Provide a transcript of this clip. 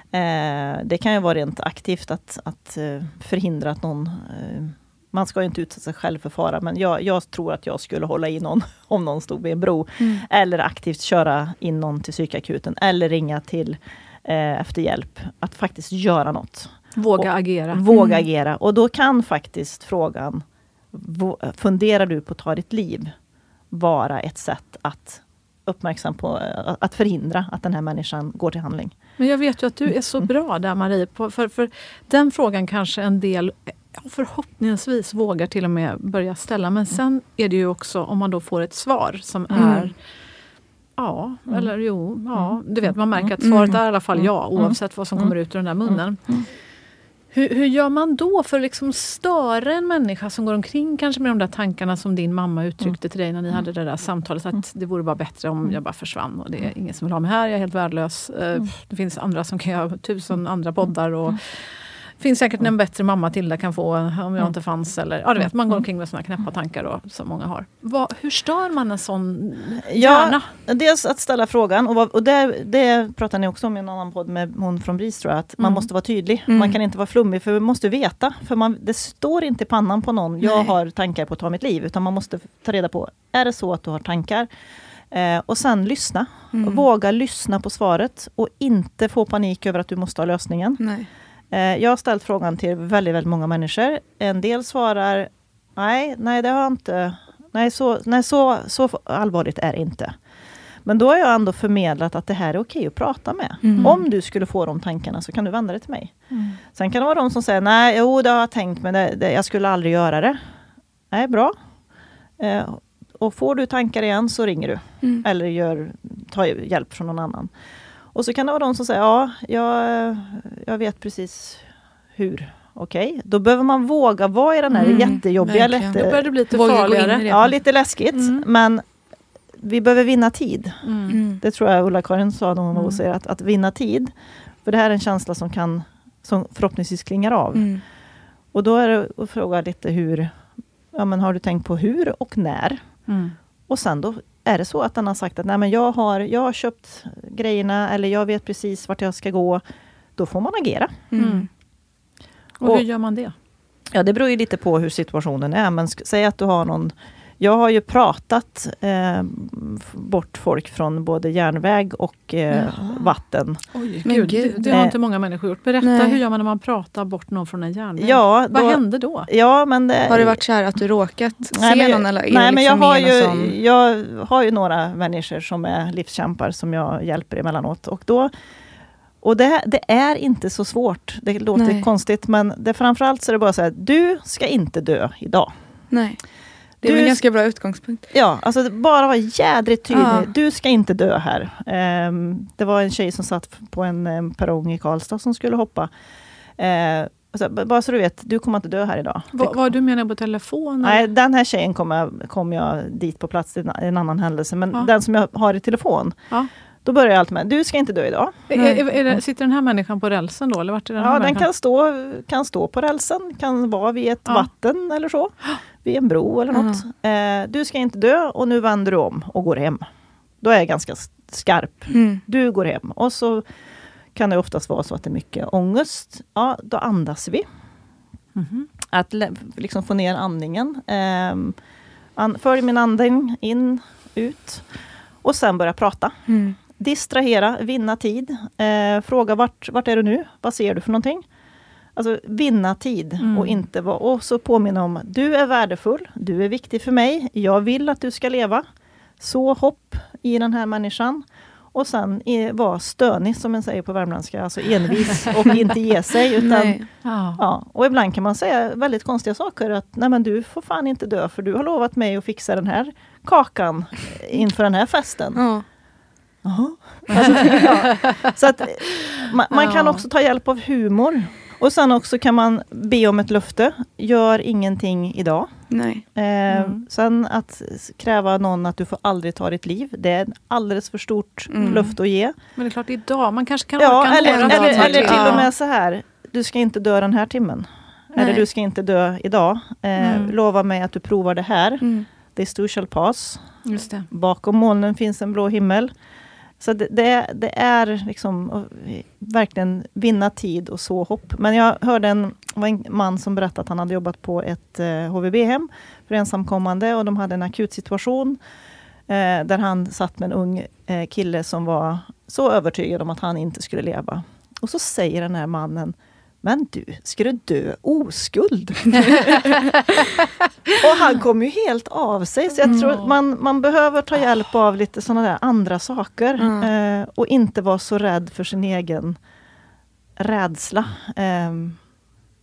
Eh, det kan ju vara rent aktivt att, att eh, förhindra att någon... Eh, man ska ju inte utsätta sig själv för fara, men jag, jag tror att jag skulle hålla i någon om någon stod vid en bro. Mm. Eller aktivt köra in någon till psykakuten, eller ringa till eh, efter hjälp. Att faktiskt göra något. Våga och- agera. Våga Mm. agera. Och då kan faktiskt frågan, funderar du på att ta ditt liv? Vara ett sätt att uppmärksam på, att förhindra att den här människan går till handling. Men jag vet ju att du är så bra där Marie. På, för, för den frågan kanske en del förhoppningsvis vågar till och med börja ställa. Men sen är det ju också om man då får ett svar som Mm. är Ja, eller jo, ja. Du vet, man märker att svaret är i alla fall ja, oavsett vad som kommer ut ur den där munnen. Hur, hur gör man då för att liksom störa en människa som går omkring kanske med de där tankarna som din mamma uttryckte till dig när ni hade det där samtalet, att det vore bara bättre om jag bara försvann och det är ingen som vill ha mig här, jag är helt värdelös. Eh, Det finns andra som kan göra tusen andra poddar och finns säkert en bättre mamma Tilda kan få om jag inte fanns. Eller, ja, du vet, man går omkring med såna knäppa tankar då, som många har. Vad, hur stör man en sån hjärna? Ja, dels att ställa frågan, och, vad, och det, det pratar ni också om i en annan podd med hon från BRIS tror jag, att man måste vara tydlig. Man kan inte vara flummig, för vi måste veta. För man, det står inte i pannan på någon, jag Nej. har tankar på att ta mitt liv, utan man måste ta reda på, är det så att du har tankar? Eh, och sen lyssna. Våga lyssna på svaret och inte få panik över att du måste ha lösningen. Nej. Eh, jag har ställt frågan till väldigt, väldigt många människor. En del svarar, nej, nej det har inte. Nej, så, nej så, så allvarligt är det inte. Men då har jag ändå förmedlat att det här är okej att prata med. Om du skulle få de tankarna så kan du vända dig till mig. Sen kan det vara de som säger, nej, jo det har jag tänkt men det, det, jag skulle aldrig göra det. Nej, bra. Eh, och får du tankar igen så ringer du. Mm. Eller gör, ta hjälp från någon annan. Och så kan det vara de som säger, ja, jag, jag vet precis hur. Okej, då behöver man våga vara i den här Mm, jättejobbiga, verkligen. Då börjar det bli lite farligare. ja, lite läskigt. Men vi behöver vinna tid. Mm. Mm. Det tror jag Ulla-Karin sa när hon var hos er, att, att vinna tid. För det här är en känsla som kan som förhoppningsvis klingar av. Mm. Och då är det att fråga lite hur, ja men har du tänkt på hur och när? Mm. Och sen då är det så att den har sagt att nej men jag har, jag har köpt grejerna eller jag vet precis vart jag ska gå. Då får man agera. Mm. Och, Och- hur gör man det? Ja, det beror ju lite på hur situationen är. Men säg att du har någon... Jag har ju pratat eh, bort folk från både järnväg och eh, vatten. Oj, Men gud, gud. det, det har Eh, inte många människor gjort. Berätta, Nej. hur gör man när man pratar bort någon från en järnväg? Ja, Vad då- hände då? Ja, men det, Har det varit så här att du råkat Nej, se men jag- någon eller Nej, det men jag liksom har, ju, sån- jag har ju några människor som är livskämpar som jag hjälper emellanåt. Och, då, och det, det är inte så svårt. Det låter Nej. konstigt, men det, framförallt så är det bara så här, du ska inte dö idag. Nej. Det är Du- en ganska bra utgångspunkt. Ja, alltså bara vara jädrigt tydlig. Ja. Du ska inte dö här. Ehm, det var en tjej som satt på en um, perrong i Karlstad som skulle hoppa. Eh, alltså, bara så du vet, du kommer inte dö här idag. Det- Vad, du menar på telefon? Nej, eller? den här tjejen kom jag, kom jag dit på plats i en, en annan händelse. Men Ja. den som jag har i telefon, Ja. Då börjar jag allt med, du ska inte dö idag. Är, är, det, sitter den här människan på rälsen då? Eller vart är den här Ja, den människan? kan stå, kan stå på rälsen, kan vara vid ett Ja. vatten eller så. Vid en bro eller något. Eh, du ska inte dö och nu vänder du om och går hem. Då är jag ganska skarp. Mm. Du går hem. Och så kan det oftast vara så att det är mycket ångest. Ja, då andas vi. Mhm. Att liksom få ner andningen. Um, an, följ min andning in, ut. Och sen börja prata. Mm. Distrahera, vinna tid. Eh, fråga vart, vart är du nu? Vad ser du för någonting? Alltså vinna tid Mm. och inte vara... Och så påminna om du är värdefull, du är viktig för mig, jag vill att du ska leva. Så hopp i den här människan. Och sen är- vara stönig som man säger på värmländska, alltså envis och inte ge sig. Utan. Ja. Ja, och ibland kan man säga väldigt konstiga saker. Att nej men du får fan inte dö för du har lovat mig att fixa den här kakan inför den här festen. Ja. Jaha. Alltså, ja. Så att man, man kan också ta hjälp av humor. Och sen också kan man be om ett löfte. Gör ingenting idag. Nej. Eh, Mm. Sen att kräva någon att du får aldrig ta ditt liv. Det är ett alldeles för stort Mm. löfte att ge. Men det är klart, idag, man kanske kan Ja, orka eller, eller, dagar eller till Ja. och med så här. Du ska inte dö den här timmen. Eller Nej. du ska inte dö idag. Eh, Mm. Lova mig att du provar det här. Mm. This too shall pass. Just det. Bakom molnen finns en blå himmel. Så det, det, det är liksom att verkligen vinna tid och så hopp. Men jag hörde en, var en man som berättade att han hade jobbat på ett eh, HVB-hem för ensamkommande och de hade en akut situation eh, där han satt med en ung eh, kille som var så övertygad om att han inte skulle leva. Och så säger den här mannen men du, ska du dö oskuld? och han kom ju helt av sig. Så jag tror att man, man behöver ta hjälp av lite sådana där andra saker. Mm. Eh, och inte vara så rädd för sin egen rädsla. Ehm,